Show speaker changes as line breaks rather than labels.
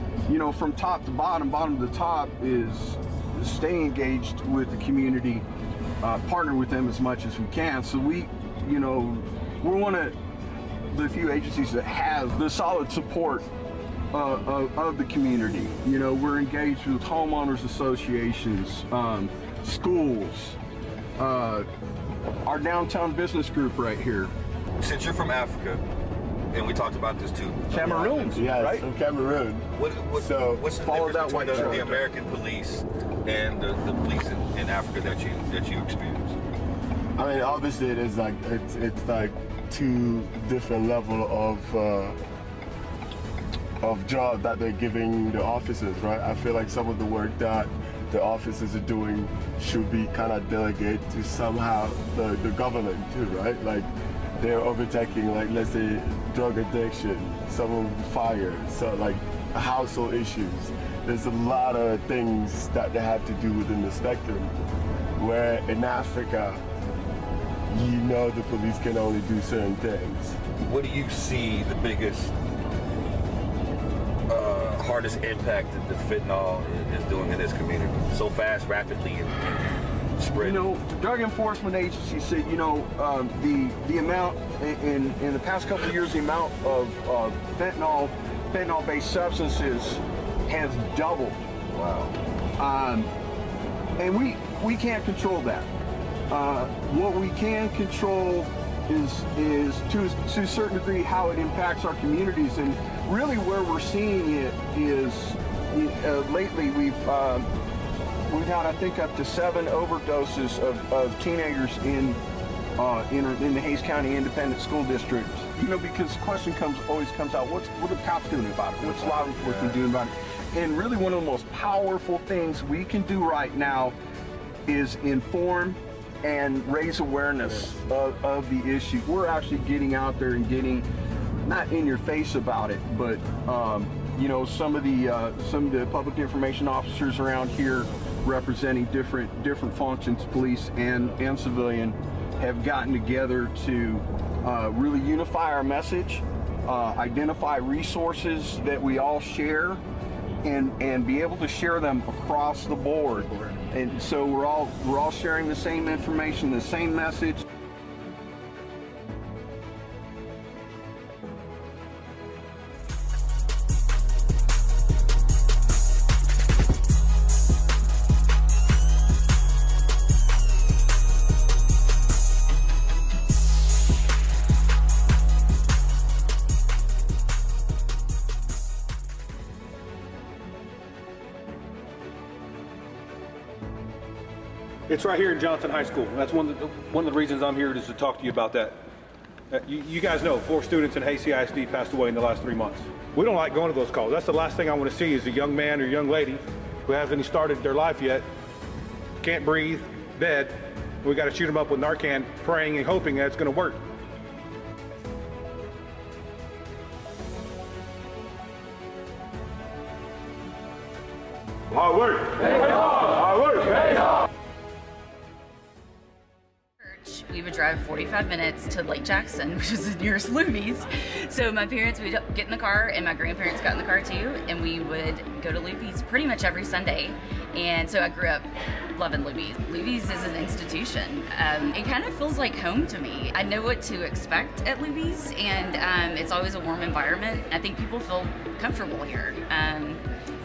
you know, from top to bottom, bottom to top, is stay engaged with the community, uh, partner with them as much as we can. So we, you know, we're one of the few agencies that have the solid support uh, of, of, the community. You know, we're engaged with homeowners associations, um, schools, uh, our downtown business group right here.
Since you're from Africa, and we talked about this too.
Cameroon,
yes,
right?
from Cameroon.
What, what,
so
what's the
follow
difference
that
between the,
truck.
the American police and the, the police in, in Africa that you that you experience?
I mean, obviously, it is like it's it's like two different level of. Uh, of job that they're giving the officers, right? I feel like some of the work that the officers are doing should be kind of delegated to somehow the, the government too, right? Like they're overtaking, like let's say drug addiction, some fire, so like household issues. There's a lot of things that they have to do within the spectrum. Where in Africa, you know the police can only do certain things.
What do you see the biggest, hardest impact that the fentanyl is doing in this community so fast, rapidly, and, and spreading?
You know, the Drug Enforcement Agency said, you know, um, the the amount in in the past couple of years, the amount of uh, fentanyl fentanyl-based substances has doubled.
wow.
Um, and we we can't control that. Uh, what we can control is is to to a certain degree how it impacts our communities, and really where we're seeing it is uh, lately we've. Um, We've had, I think, up to seven overdoses of, of teenagers in, uh, in in the Hays County Independent School District. You know, because the question comes always comes out: What's what are the cops doing about it? What's law enforcement doing about it? And really, one of the most powerful things we can do right now is inform and raise awareness of, of the issue. We're actually getting out there and getting not in your face about it, but um, you know, some of the uh, some of the public information officers around here representing different different functions, police and and civilian, have gotten together to uh, really unify our message, uh, identify resources that we all share, and and be able to share them across the board. And so we're all we're all sharing the same information, the same message.
It's right here in Johnson High School. That's one of the, one of the reasons I'm here is to talk to you about that. Uh, you, you guys know four students in ISD passed away in the last three months. We don't like going to those calls. That's the last thing I want to see is a young man or young lady who hasn't started their life yet, can't breathe, dead. We got to shoot them up with Narcan, praying and hoping that it's going to work. Hard work.
We would drive 45 minutes to Lake Jackson, which is the nearest Luby's. So my parents would get in the car, and my grandparents got in the car too, and we would go to Luby's pretty much every Sunday. And so I grew up loving Luby's. Luby's is an institution. Um, it kind of feels like home to me. I know what to expect at Luby's, and um, it's always a warm environment. I think people feel comfortable here. Um,